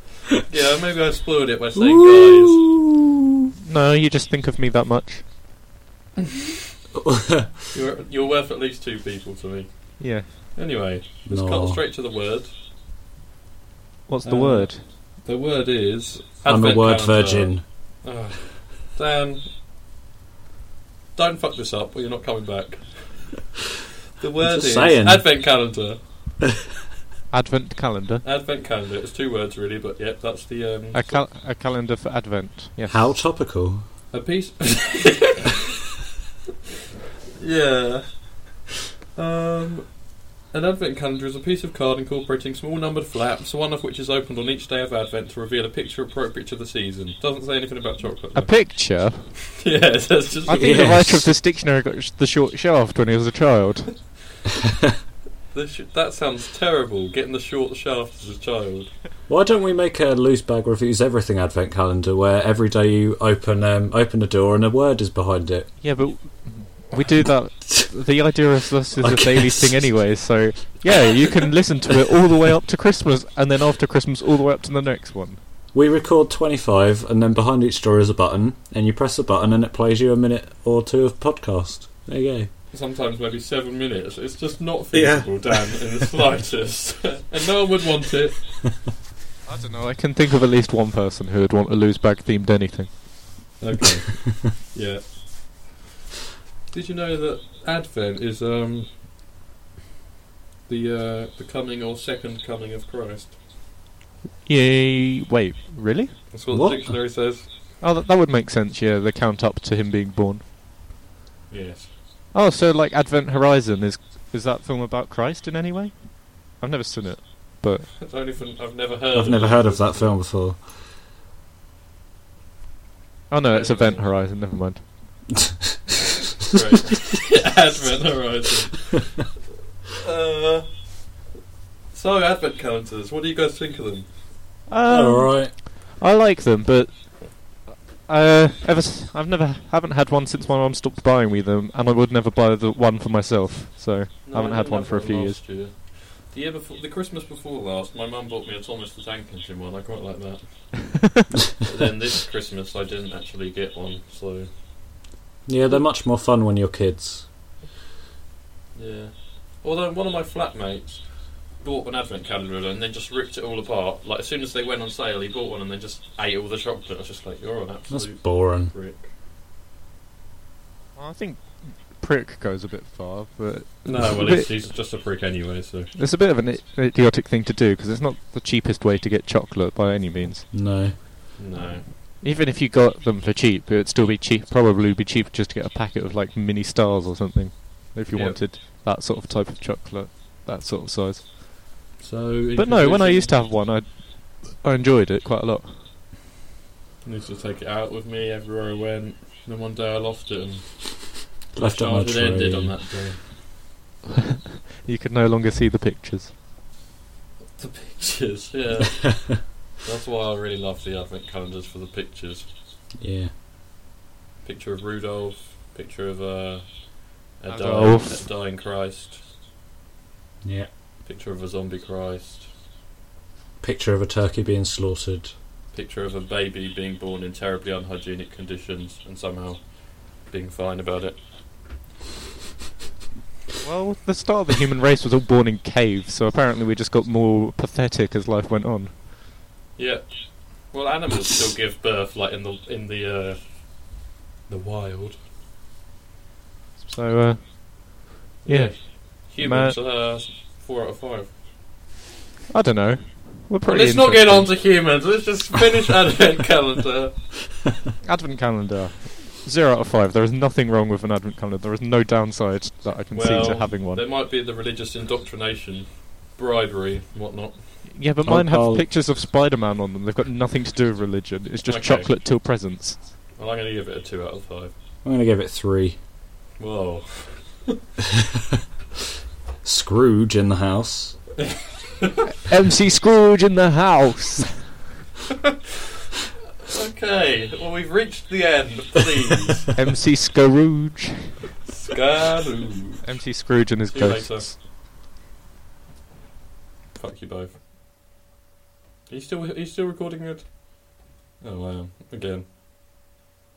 Yeah, maybe I spoiled it by saying guys. No, you just think of me that much. You're, you're worth at least two people to me. Yeah. Anyway, let's No. cut straight to the word. What's the Uh, word? The word is. I'm a Advent word calendar. virgin. Ugh. Dan, don't fuck this up, or you're not coming back. The word just is saying. advent calendar. Advent calendar. Advent calendar. It's two words really, but yep, that's the um, A, cal- a calendar for Advent. Yes. How topical. a piece. yeah. Um, an advent calendar is a piece of card incorporating small numbered flaps, one of which is opened on each day of Advent to reveal a picture appropriate to the season. Doesn't say anything about chocolate. A though. picture? yeah, it says just. I think the Yes. writer of this dictionary got sh- the short shaft when he was a child. The sh- that sounds terrible. Getting the short shaft as a child. Why don't we make a loose bag reviews everything advent calendar where every day you open um, open a door and a word is behind it? Yeah, but we do that. The idea of this is I a daily guess. thing anyway, so yeah, you can listen to it all the way up to Christmas, and then after Christmas, all the way up to the next one. We record 25 and then behind each door is a button and you press the button and it plays you a minute or two of podcast. There you go. Sometimes maybe seven minutes. It's just not Yeah. feasible, Dan, in the slightest. and no one would want it. I don't know. I can think of at least one person who would want a lose bag themed anything. Okay. yeah. Did you know that Advent is um the uh, the coming or second coming of Christ? Yay! Wait, really? That's what, What? the dictionary says. Oh, that, that would make sense. Yeah, the count up to him being born. Yes. Oh, so like Advent Horizon is is that film about Christ in any way? I've never seen it, but It's only from, I've never heard. I've of never it. heard of that film before. oh no, it's Event Horizon. Never mind. Great. Advent Horizon. uh, so Advent calendars. What do you guys think of them? Um, Oh, Oh, Alright. I like them, but uh, ever s- I've never haven't had one since my mum stopped buying me them, and I would never buy the one for myself. So I haven't had didn't one have for a few years. last Year. The year before, the Christmas before last, my mum bought me a Thomas the Tank Engine one. I quite like that. but then this Christmas, I didn't actually get one. So Yeah, they're much more fun when you're kids. yeah. Although one of my flatmates bought an advent calendar and then just ripped it all apart. Like as soon as they went on sale, he bought one and then just ate all the chocolate. I was just like, you're an That's absolute boring. brick. I think prick goes a bit far, but No, it's a well, bit- he's, he's just a prick anyway. So It's a bit of an i- idiotic thing to do because it's not the cheapest way to get chocolate by any means. No. no. Even if you got them for cheap, it'd still be cheap. Probably be cheap just to get a packet of like mini stars or something, if you Yep. wanted that sort of type of chocolate, that sort of size. So, in But no, when I conclusion, used to have one, I I enjoyed it quite a lot. I used to take it out with me everywhere I went. Then one day I lost it and Left up my childhood ended on tree. that day. You could no longer see the pictures. The pictures, yeah. That's why I really love the advent calendars for the pictures. Yeah. Picture of Rudolph, picture of uh, a, dying, Adolf. a dying Christ, Yeah. picture of a zombie Christ, Picture of a turkey being slaughtered. picture of a baby being born in terribly unhygienic conditions and somehow being fine about it. Well, the start of the human race was all born in caves, so apparently we just got more pathetic as life went on. Yeah. Well, animals still give birth, like in the in the uh, the wild. So, uh, yeah, Humans, uh, four out of five. I don't know. We're pretty. let's not get interesting. on to humans. Let's just finish advent calendar. Advent calendar. Zero out of five. There is nothing wrong with an advent calendar. There is no downside that I can see to having one. There might be the religious indoctrination, bribery, and whatnot. Yeah, but Oh, mine have I'll- pictures of Spider-Man on them. They've got nothing to do with religion. It's just Okay. chocolate till presents. Well, I'm going to give it a two out of five. I'm going to give it three. Whoa. Scrooge in the house. MC Scrooge in the house. Okay. Well, we've reached the end. Please, MC Scrooge. Scaroo. empty Scrooge and his See you later. ghosts. Fuck you both. Are you still are you still recording it? Oh wow. Again.